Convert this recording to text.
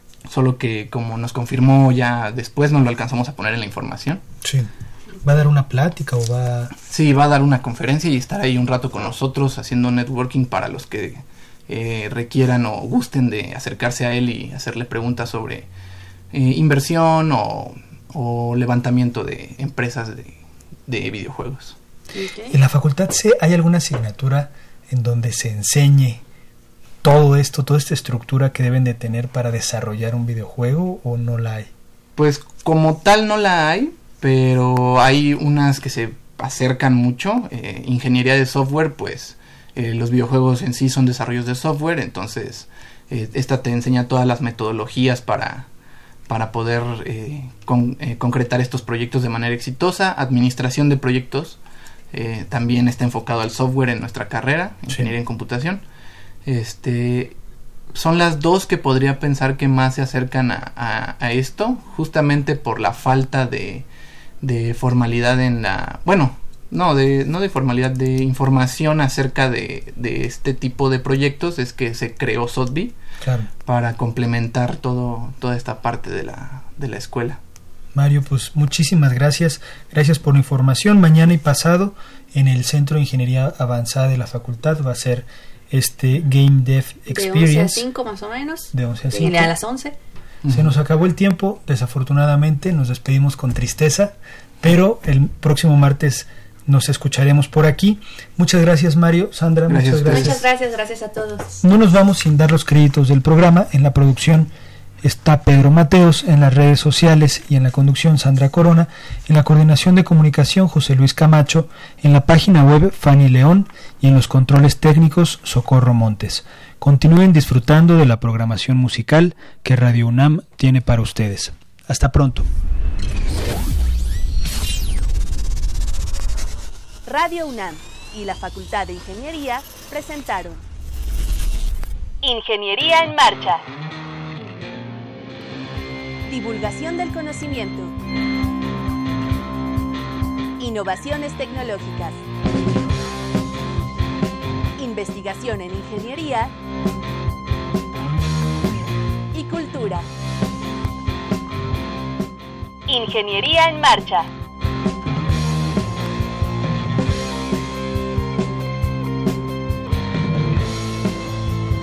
Solo que como nos confirmó ya después no lo alcanzamos a poner en la información. Sí. ¿Va a dar una plática o va...? Sí, va a dar una conferencia y estar ahí un rato con nosotros haciendo networking para los que eh, requieran o gusten de acercarse a él y hacerle preguntas sobre eh, inversión o, o, levantamiento de empresas de, de videojuegos. ¿En la facultad C hay alguna asignatura en donde se enseñe todo esto, toda esta estructura que deben de tener para desarrollar un videojuego o no la hay? Pues como tal no la hay, pero hay unas que se acercan mucho. Eh, ingeniería de software, pues eh, los videojuegos en sí son desarrollos de software, entonces eh, esta te enseña todas las metodologías para para poder concretar estos proyectos de manera exitosa. Administración de proyectos también está enfocado al software en nuestra carrera, ingeniería en computación. Este, son las dos que podría pensar que más se acercan a, esto, justamente por la falta de, de, formalidad en la... Bueno, no de, no de formalidad, de información acerca de, de este tipo de proyectos, es que se creó SOTBI para complementar todo, toda esta parte de la, de la escuela. Mario, pues muchísimas gracias. Gracias por la información. Mañana y pasado en el Centro de Ingeniería Avanzada de la Facultad va a ser este Game Dev Experience. De 11 a 5 más o menos. De 11 a 5. a las 11. Se nos acabó el tiempo, desafortunadamente, nos despedimos con tristeza, pero el próximo martes nos escucharemos por aquí. Muchas gracias Mario, Sandra, muchas gracias. Muchas gracias, gracias a todos. No nos vamos sin dar los créditos del programa en la producción está Pedro Mateos en las redes sociales y en la conducción Sandra Corona, en la coordinación de comunicación José Luis Camacho, en la página web Fanny León y en los controles técnicos Socorro Montes. Continúen disfrutando de la programación musical que Radio UNAM tiene para ustedes. Hasta pronto. Radio UNAM y la Facultad de Ingeniería presentaron Ingeniería en Marcha. Divulgación del conocimiento. Innovaciones tecnológicas. Investigación en ingeniería y cultura. Ingeniería en Marcha.